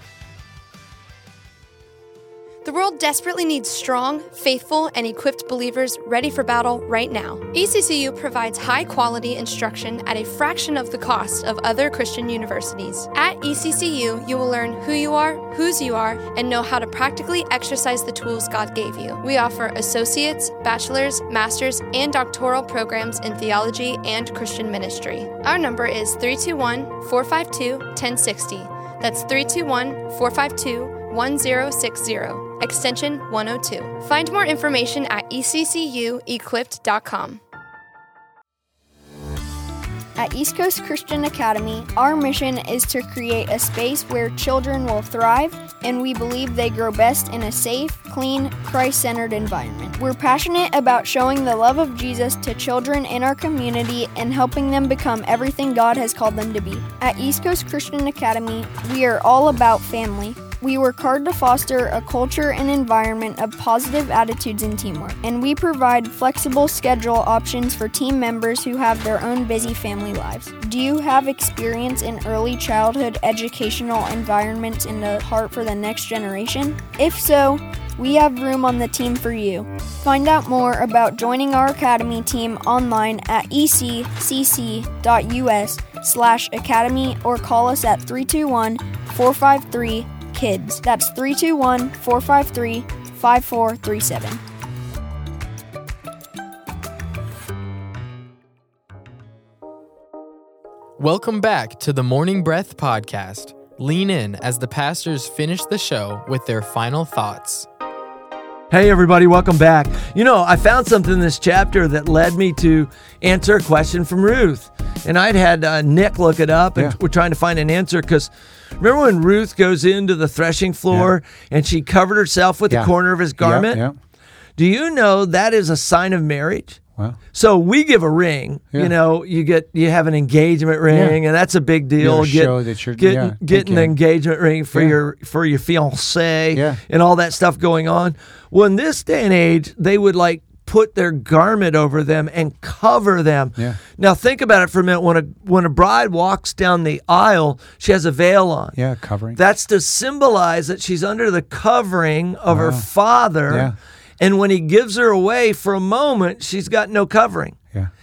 The world desperately needs strong, faithful, and equipped believers ready for battle right now. ECCU provides high quality instruction at a fraction of the cost of other Christian universities. At ECCU, you will learn who you are, whose you are, and know how to practically exercise the tools God gave you. We offer associates, bachelor's, master's, and doctoral programs in theology and Christian ministry. Our number is 321 452 1060. That's 321 452 1060, extension 102. Find more information at eccuequipped.com. At East Coast Christian Academy, our mission is to create a space where children will thrive, and we believe they grow best in a safe, clean, Christ centered environment. We're passionate about showing the love of Jesus to children in our community and helping them become everything God has called them to be. At East Coast Christian Academy, we are all about family. We work hard to foster a culture and environment of positive attitudes and teamwork, and we provide flexible schedule options for team members who have their own busy family lives. Do you have experience in early childhood educational environments in the heart for the next generation? If so, we have room on the team for you. Find out more about joining our academy team online at ecc.us slash academy or call us at 321 453 kids. That's 321 453 5437. Welcome back to the Morning Breath podcast. Lean in as the pastors finish the show with their final thoughts. Hey, everybody, welcome back. You know, I found something in this chapter that led me to answer a question from Ruth. And I'd had uh, Nick look it up, and Yeah. we're trying to find an answer because remember when Ruth goes into the threshing floor and she covered herself with Yeah. the corner of his garment? Yeah, Do you know that is a sign of marriage? Wow. So we give a ring. Yeah. You know, you get you have an engagement ring, Yeah. and that's a big deal. to show that you're- getting, yeah, getting an engagement ring for your for your fiance, Yeah. and all that stuff going on. Well, in this day and age, they would like put their garment over them and cover them. Yeah. Now think about it for a minute. When a when a bride walks down the aisle, she has a veil on. Yeah, covering. That's to symbolize that she's under the covering of her father. Yeah. And when he gives her away for a moment, she's got no covering. yeah.